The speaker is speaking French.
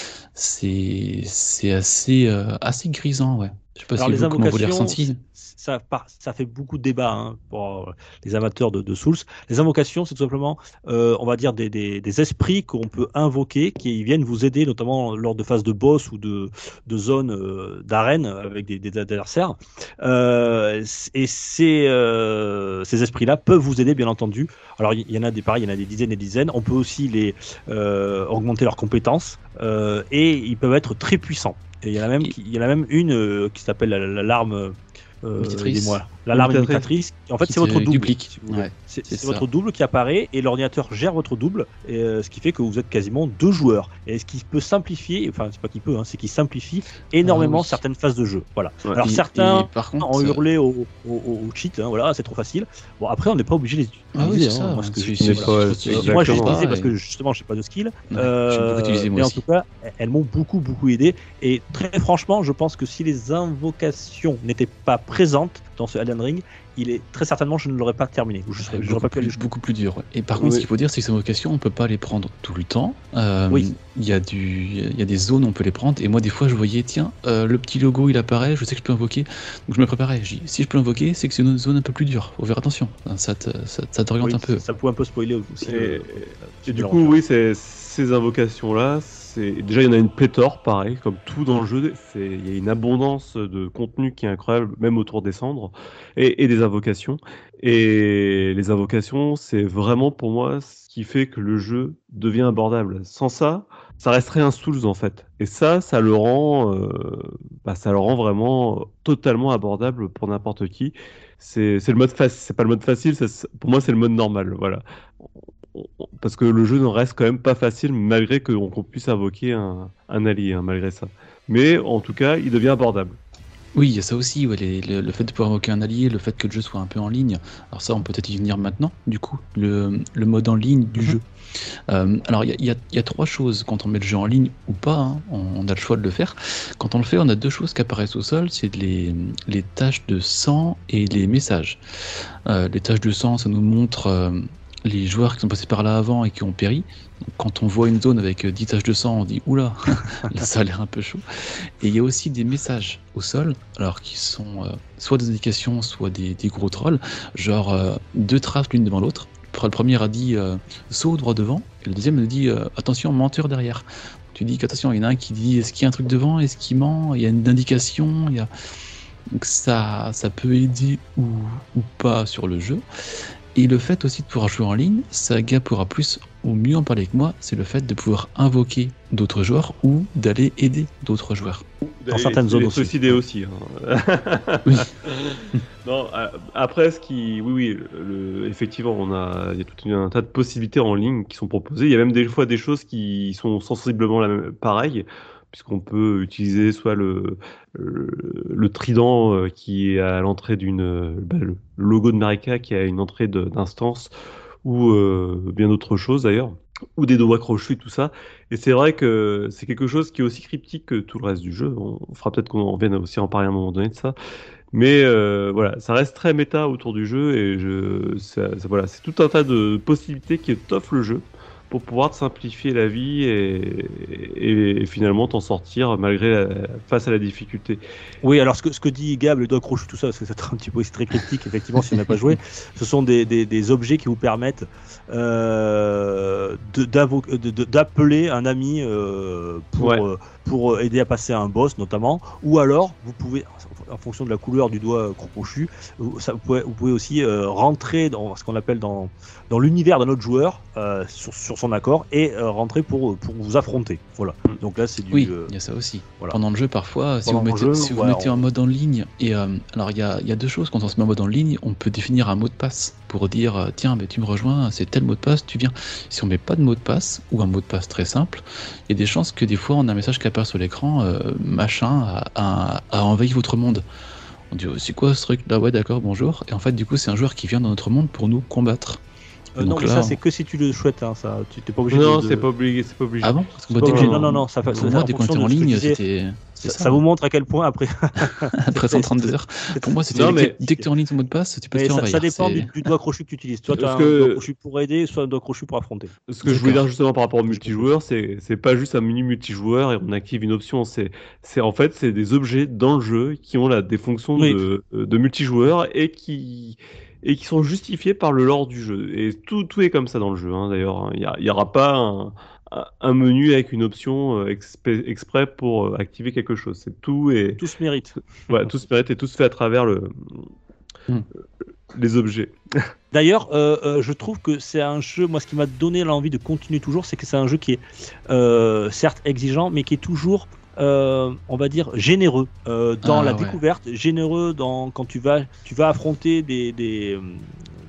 C'est c'est assez euh, assez grisant, ouais. Je sais pas Alors, si les vous comment vous invocations, ressenti. Ça, fait beaucoup de débats hein, pour euh, les amateurs de, de Souls. Les invocations, c'est tout simplement, euh, on va dire, des, des- des esprits qu'on peut invoquer qui viennent vous aider, notamment lors de phases de boss ou de, de zones euh, d'arène avec des, des adversaires. Euh, et ces, ces esprits-là peuvent vous aider, bien entendu. Alors, il y, en a des pareils, il y en a des dizaines et des dizaines. On peut aussi les augmenter leurs compétences et ils peuvent être très puissants. Et il y en a même, il y en a même une qui s'appelle la- la- l'arme. Euh, aidez-moi. L'alarme Imitatrice. En fait, Qui c'est votre double. duplique. si vous voulez. Ouais, C'est votre double qui apparaît et l'ordinateur gère votre double, et, euh, ce qui fait que vous êtes quasiment deux joueurs. Et ce qui peut simplifier, enfin c'est pas qu'il peut, hein, c'est qu'il simplifie énormément Ah oui. certaines phases de jeu. Voilà. Ouais. Alors Et- certains et par contre, ont euh, hurlé au, au, cheat, hein, voilà, c'est trop facile. Bon après on n'est pas obligé de les utiliser. Ah oui, hein. ça. Moi, que je- voilà. j'ai utilisé parce que justement j'ai pas de skill. Ouais, moi mais en tout cas, elles m'ont beaucoup beaucoup aidé. Et très franchement, je pense que si les invocations n'étaient pas présentes dans ce Elden Ring, il est très certainement je ne l'aurais pas terminé. Ou je serais, beaucoup, pas plus, jusqu'au beaucoup plus dur. ouais. Et par contre, ce qu'il faut dire, c'est que ces invocations, on peut pas les prendre tout le temps. Euh, Oui. Il y, a du, il y a des zones où on peut les prendre. Et moi, des fois, je voyais, tiens, euh, le petit logo, il apparaît, je sais que je peux invoquer. Donc, je me préparais. J'ai dit, si je peux invoquer, c'est que c'est une zone un peu plus dure. Faut faire attention. Ça te- ça- ça t'oriente Oui, un peu. Ça pouvait un peu spoiler aussi. Et, le- et du coup, oui, c'est- ces invocations-là, c'est déjà il y en a une pléthore, pareil, comme tout dans le jeu. Il y a une abondance de contenu qui est incroyable, même autour des cendres et, des invocations. Et les invocations, c'est vraiment pour moi ce qui fait que le jeu devient abordable. Sans ça, ça resterait un Souls en fait. Et ça, ça le rend, euh, bah, ça le rend vraiment totalement abordable pour n'importe qui. C'est le mode c'est pas le mode facile, pour moi c'est le mode normal, voilà. Parce que le jeu ne reste quand même pas facile malgré qu'on puisse invoquer un, un allié, hein, malgré ça. Mais en tout cas, il devient abordable. Oui, il y a ça aussi, ouais, les- le, le fait de pouvoir invoquer un allié, le fait que le jeu soit un peu en ligne. Alors ça, on peut peut-être y venir maintenant, du coup, le, le mode en ligne du jeu. Euh, alors il y a, y y trois choses quand on met le jeu en ligne ou pas, hein, on, on a le choix de le faire. Quand on le fait, on a deux choses qui apparaissent au sol, c'est les, les taches de sang et les messages. Euh, les taches de sang, ça nous montre euh, les joueurs qui sont passés par là avant et qui ont péri. Quand on voit une zone avec euh, 10 taches de sang, on dit oula, ça a l'air un peu chaud. Et il y a aussi des messages au sol, alors qui sont euh, soit des indications, soit des, gros trolls, genre euh, deux traces l'une devant l'autre. Le premier a dit euh, saut droit devant, et le deuxième a dit euh, attention menteur derrière. Tu dis qu'attention, il y en a un qui dit est-ce qu'il y a un truc devant, est-ce qu'il ment, il y a une indication, il y a... Donc ça, ça peut aider ou pas sur le jeu. Et le fait aussi de pouvoir jouer en ligne, Saga pourra plus ou mieux en parler que moi, c'est le fait de pouvoir invoquer d'autres joueurs ou d'aller aider d'autres joueurs. Dans certaines zones aussi. suicider aussi. hein. Oui. non, après, ce qui, oui, oui, le- effectivement, on a, il y a tout un tas de possibilités en ligne qui sont proposées. Il y a même des fois des choses qui sont sensiblement la même, pareilles, puisqu'on peut utiliser soit le, le, trident euh, qui est à l'entrée d'une, euh, bah, le logo de Marika qui a une entrée d'instance, ou euh, bien d'autres choses d'ailleurs, ou des doigts crochus, tout ça. Et c'est vrai que c'est quelque chose qui est aussi cryptique que tout le reste du jeu. On fera peut-être qu'on en revienne aussi en parler à un moment donné de ça. Mais voilà, ça reste très méta autour du jeu et je, ça- voilà, c'est tout un tas de possibilités qui t'offre le jeu pour pouvoir te simplifier la vie et, et- et finalement t'en sortir malgré la- face à la difficulté. Oui, alors ce que, ce que dit Gab, le doigt crochu, tout ça, c'est c'est un petit peu très cryptique, effectivement, si on n'a pas joué. Ce sont des, des, des objets qui vous permettent euh, d'appeler un ami euh, pour, Ouais. euh, pour aider à passer un boss, notamment. Ou alors, vous pouvez, en fonction de la couleur du doigt crochu, vous, ça, vous, pouvez, vous pouvez aussi euh, rentrer dans ce qu'on appelle dans, dans l'univers d'un autre joueur euh, sur, sur son accord et euh, rentrer pour, pour vous affronter. Voilà. Donc là, c'est du. Oui, euh, il y a ça aussi. voilà. Pendant le jeu, parfois, si Pendant vous mettez, jeu, si vous ouais, mettez on- en mode en ligne, et euh, alors il y a, il y a deux choses, quand on se met en mode en ligne, on peut définir un mot de passe pour dire euh, tiens, mais tu me rejoins, c'est tel mot de passe, tu viens. Si on met pas de mot de passe, ou un mot de passe très simple, il y a des chances que des fois on a un message qui apparaît sur l'écran, euh, machin a, envahi votre monde. On dit oh, c'est quoi ce truc là Ouais, d'accord, bonjour. Et en fait, du coup, c'est un joueur qui vient dans notre monde pour nous combattre. Euh, Donc non, mais là, ça, c'est que si tu le souhaites. Hein, ça, tu t'es pas obligé Non, de. c'est pas obligé, c'est pas obligé. Ah bon Parce que dès que Non, non, non, ça fait. moi, dès qu'on était fonction en que ligne, c'était. Ça, vous montre à quel point après. Après 132 heures. Pour moi, c'était mais- que- dès que tu es en ligne ton mot de passe, tu peux te faire ça, ça dépend du, du doigt crochu que tu utilises. Soit tu as Parce un que- doigt crochu pour aider, soit un doigt crochu pour affronter. Ce que je voulais dire justement par rapport au multijoueur, c'est c'est pas juste un menu multijoueur et on active une option. C'est c'est en fait c'est des objets dans le jeu qui ont là des fonctions de multijoueur et qui et qui sont justifiés par le lore du jeu. Et tout tout est comme ça dans le jeu. hein, D'ailleurs, hein. il y, a- il y aura pas un, menu avec une option euh, expé- exprès pour euh, activer quelque chose. C'est tout et Tout se mérite. voilà, tout se mérite et tout se fait à travers le Hmm. les objets. D'ailleurs, euh, euh, je trouve que c'est un jeu, moi ce qui m'a donné l'envie de continuer toujours, c'est que c'est un jeu qui est euh, certes exigeant, mais qui est toujours, euh, on va dire, généreux euh, dans Ah, la ouais. découverte, généreux dans quand tu vas, tu vas affronter des, des, euh,